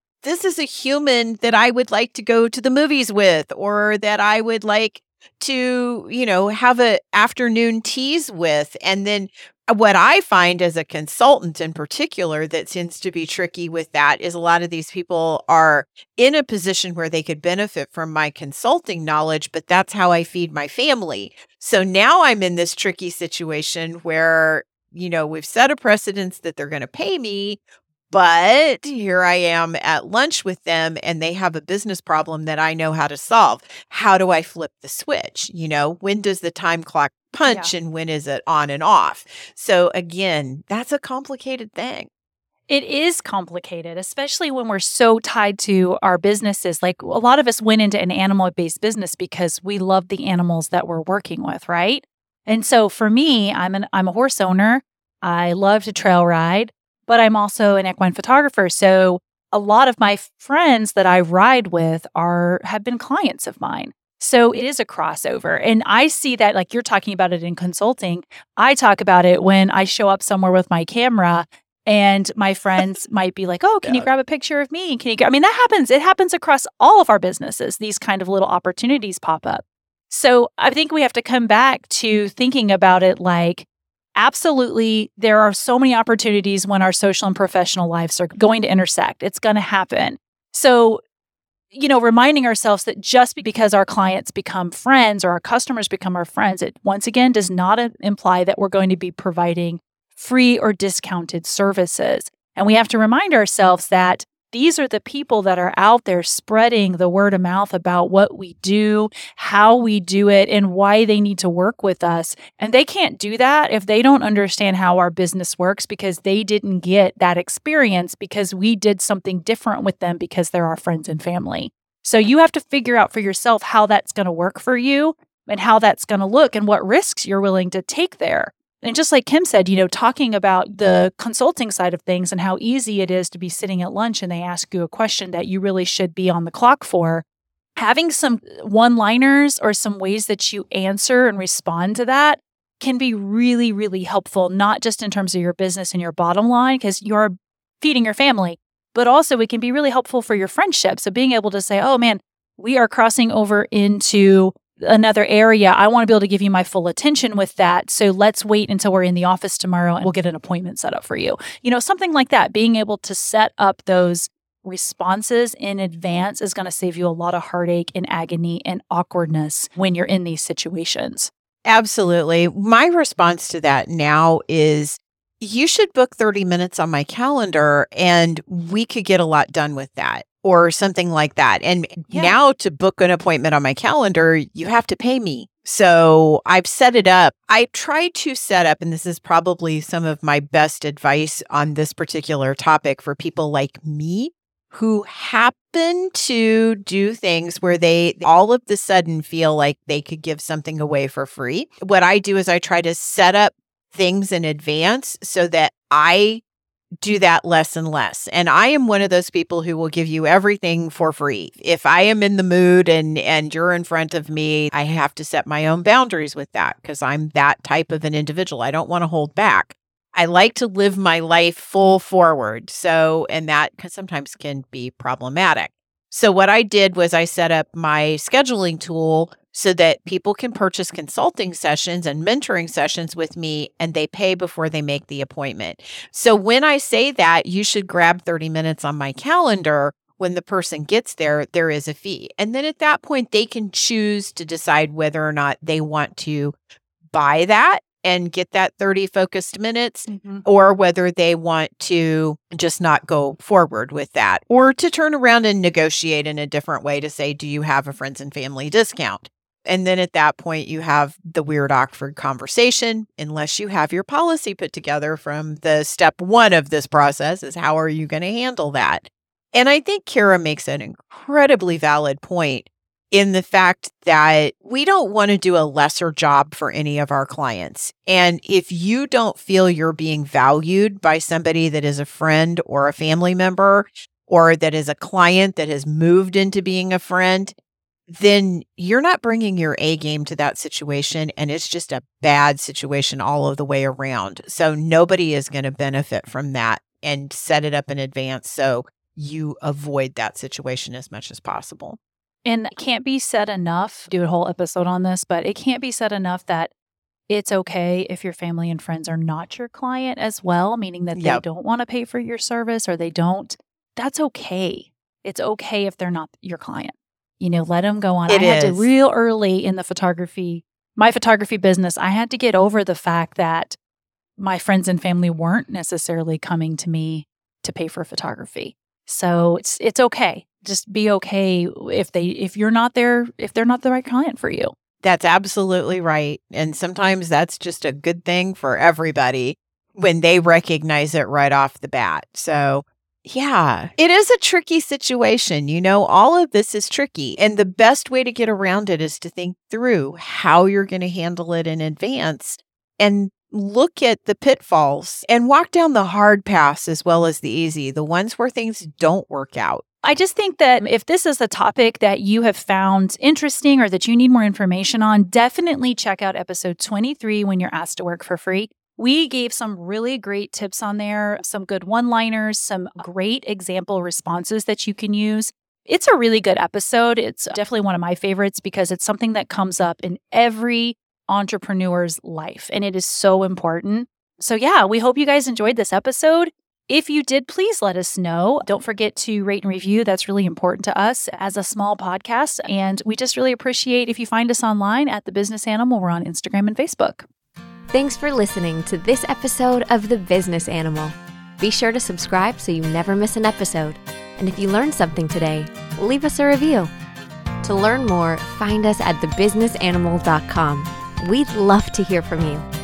this is a human that I would like to go to the movies with, or that I would like to, you know, have a afternoon teas with. And then uh, what I find as a consultant in particular that seems to be tricky with that is a lot of these people are in a position where they could benefit from my consulting knowledge, but that's how I feed my family. So now I'm in this tricky situation where you know, we've set a precedence that they're going to pay me, but mm. here I am at lunch with them and they have a business problem that I know how to solve. How do I flip the switch? You know, when does the time clock punch yeah. and when is it on and off? So again, that's a complicated thing. It is complicated, especially when we're so tied to our businesses. Like a lot of us went into an animal based business because we love the animals that we're working with, right? And so for me, I'm an I'm a horse owner. I love to trail ride but I'm also an equine photographer. So a lot of my friends that I ride with are have been clients of mine. So it is a crossover. And I see that like you're talking about it in consulting. I talk about it when I show up somewhere with my camera and my friends might be like, "Oh, can you grab a picture of me? Can you?" I mean, that happens. It happens across all of our businesses. These kind of little opportunities pop up. So I think we have to come back to thinking about it like absolutely, there are so many opportunities when our social and professional lives are going to intersect. It's going to happen. So, you know, reminding ourselves that just because our clients become friends or our customers become our friends, it once again does not uh, imply that we're going to be providing free or discounted services. And we have to remind ourselves that these are the people that are out there spreading the word of mouth about what we do, how we do it, and why they need to work with us. And they can't do that if they don't understand how our business works because they didn't get that experience because we did something different with them because they're our friends and family. So you have to figure out for yourself how that's going to work for you and how that's going to look and what risks you're willing to take there. And just like Kim said, you know, talking about the consulting side of things and how easy it is to be sitting at lunch and they ask you a question that you really should be on the clock for, having some one liners or some ways that you answer and respond to that can be really, really helpful, not just in terms of your business and your bottom line, because you're feeding your family, but also it can be really helpful for your friendship. So being able to say, oh man, we are crossing over into another area, I want to be able to give you my full attention with that. So let's wait until we're in the office tomorrow and we'll get an appointment set up for you. You know, something like that, being able to set up those responses in advance is going to save you a lot of heartache and agony and awkwardness when you're in these situations. Absolutely. My response to that now is you should book 30 minutes on my calendar and we could get a lot done with that or something like that. And yeah. now to book an appointment on my calendar, you have to pay me. So I've set it up. I try to set up, and this is probably some of my best advice on this particular topic for people like me who happen to do things where they all of the sudden feel like they could give something away for free. What I do is I try to set up things in advance so that I do that less and less. And I am one of those people who will give you everything for free. If I am in the mood and and you're in front of me, I have to set my own boundaries with that because I'm that type of an individual. I don't want to hold back. I like to live my life full forward. So, and that sometimes can be problematic. So, what I did was I set up my scheduling tool so that people can purchase consulting sessions and mentoring sessions with me and they pay before they make the appointment. So when I say that, you should grab 30 minutes on my calendar. When the person gets there, there is a fee. And then at that point, they can choose to decide whether or not they want to buy that and get that 30 focused minutes mm-hmm. or whether they want to just not go forward with that or to turn around and negotiate in a different way to say, do you have a friends and family discount? And then at that point, you have the weird Oxford conversation, unless you have your policy put together from the step one of this process is how are you going to handle that? And I think Cara makes an incredibly valid point in the fact that we don't want to do a lesser job for any of our clients. And if you don't feel you're being valued by somebody that is a friend or a family member, or that is a client that has moved into being a friend, then you're not bringing your A game to that situation. And it's just a bad situation all of the way around. So nobody is going to benefit from that and set it up in advance so you avoid that situation as much as possible. And it can't be said enough, do a whole episode on this, but it can't be said enough that it's okay if your family and friends are not your client as well, meaning that yep. they don't want to pay for your service or they don't. That's okay. It's okay if they're not your client you know, let them go on. It I is. had to real early in the photography, my photography business, I had to get over the fact that my friends and family weren't necessarily coming to me to pay for photography. So it's it's okay. Just be okay if they if you're not there if they're not the right client for you. That's absolutely right. And sometimes that's just a good thing for everybody when they recognize it right off the bat. So yeah, it is a tricky situation. You know, all of this is tricky. And the best way to get around it is to think through how you're going to handle it in advance and look at the pitfalls and walk down the hard paths as well as the easy, the ones where things don't work out. I just think that if this is a topic that you have found interesting or that you need more information on, definitely check out episode 23 when you're asked to work for free. We gave some really great tips on there, some good one liners, some great example responses that you can use. It's a really good episode. It's definitely one of my favorites because it's something that comes up in every entrepreneur's life, and it is so important. So, yeah, we hope you guys enjoyed this episode. If you did, please let us know. Don't forget to rate and review. That's really important to us as a small podcast. And we just really appreciate if you find us online at The Business Animal. We're on Instagram and Facebook. Thanks for listening to this episode of The Business Animal. Be sure to subscribe so you never miss an episode. And if you learned something today, leave us a review. To learn more, find us at thebusinessanimal.com. We'd love to hear from you.